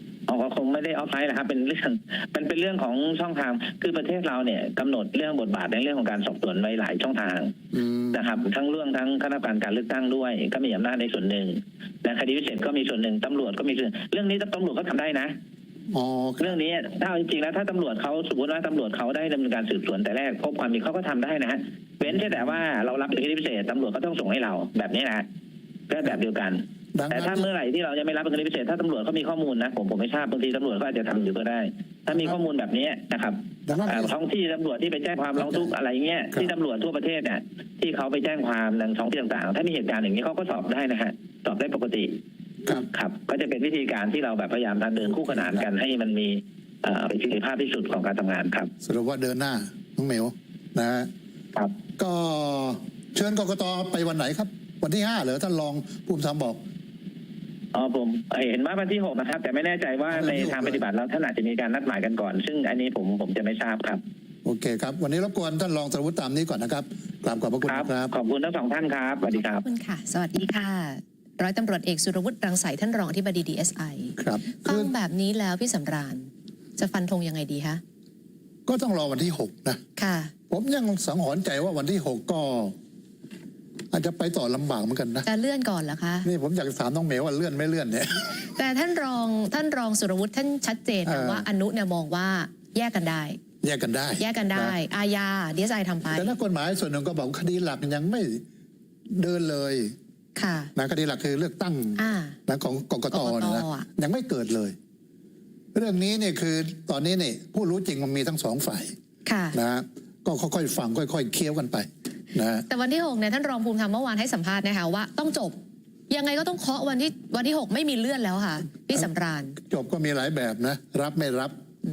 อ๋อก็คงไม่ได้ออฟไลน์นะครับเป็นเรื่องมันเป็นเรื่องของช่องทางคือประเทศเราเนี่ยกำหนดเรื่องบทบาทในเรื่องของการสอบสวนไว้หลายช่องทางอืมนะครับ ทั้งเรื่องทั้งคณะกรรมการการเลือกตั้งด้วย ก็มีอำนาจในส่วนหนึ่งและคดีพิเศษก็มีส่วนหนึ่งตำรวจก็มีส่วนเรื่องนี้ตำรวจก็ทำได้นะอ๋อเรื่องนี้ถ้าเอาจริงๆแล้วถ้าตำรวจเขาสมมติว่าตำรวจเขาได้ดำเนินการสืบสวนแต่แรกพบความผิดเขาก็ทำได้นะฮะเว้นแค่แต่ว่าเรารับเป็นคดีพิเศษตำรวจก็ต้องส่งให้เราแบบนี้นะฮะก็แบบเดียวกัน ดังแต่นั้นถ้าเมื่อไหร่ที่เรายังไม่รับเป็นคดีพิเศษถ้าตำรวจเขามีข้อมูลนะผมผมไม่ทราบบางทีตำรวจก็อาจจะทำอยู่ก็ได้ ถ้ามีข้อมูลแบบนี้นะครับดังนั้น อ่าท้องที่ตำรวจที่ไปแจ้งความร้องทุกข์อะไรเงี้ยครับ ที่ตำรวจทั่วประเทศเนี่ยที่เขาไปแจ้งความในท้องที่ต่างๆ ถ้ามีเหตุการณ์อย่างนี้เขาก็สอบได้นะฮะสอบได้ปกติ ครับครับ ก็จะเป็นวิธีการที่เราแบบพยายามทำเดินคู่ขนานกันให้มันมีเอ่อประสิทธิภาพที่สุดของการทำงานครับ สรุปว่าเดินหน้าน้องเหมียวนะฮะครับ ก็เชิญกกตไปวันไหนครับ วันที่ห้าเหรอท่านรองภูมิธรรมบอก อ๋อผมเห็นว่าวันที่หกนะครับ แต่ไม่แน่ใจว่าในทางปฏิบัติแล้วท่านอาจจะมีการนัดหมายกันก่อน ซึ่งอันนี้ผมผมจะไม่ทราบครับ โอเคครับ วันนี้รบกวนท่านรองสรวุฒิตามนี้ก่อนนะครับกราบขอบพระคุณครับนะครับขอบคุณทั้งสองท่านครับสวัสดีคขรัอบบคุณค่ะ สวัสดีค่ะ ร้อยตำรวจเอกสุรวุฒิรังสรรค์ท่านรองอธิบดี DSI ครับฟัคืงอแบบนี้แล้วพี่สำราญ จะฟันธงยังไงดีคะก็ต้องรอวันที่หกนะค่ะ ผมยังสังหรณ์ใจว่าวันที่หกก็ อาจจะไปต่อลำบากเหมือนกันนะจะเลื่อนก่อนเหรอคะ นี่ผมอยากถามน้องเหมวว่าเลื่อนไม่เลื่อนเนี่ย แต่ท่านรองท่านรองสุรวุฒิท่านชัดเจนนะเออ ว่าอนุเนี่ยมองว่าแยกกันได้ แยกกันได้แยกกันได้ะอาญา DSI ทำไปแต่นักกฎหมายส่วนหนึ่งก็บอกคดีหลักยังไม่เดินเลยค่ะ นะคดีหลักคือเลือกตั้ง อ่า นะของกกตกกตนะนะอะยังไม่เกิดเลย เรื่องนี้เนี่ยคือตอนนี้เนี่ยผู้รู้จริงมันมีทั้งสองฝ่ายค่ะ นะฮะก็ค่อยๆฟังค่อย ๆ เคี้ยวกันไป นะฮะแต่วันที่6เนี่ยท่านรองภูมิธรรมเมื่อวานให้สัมภาษณ์นะคะว่าต้องจบยังไงก็ต้องเคาะวันที่วันที่ 6 ไม่มีเลื่อนแล้วค่ะพี่สำราญ จบก็มีหลายแบบนะ รับไม่รับ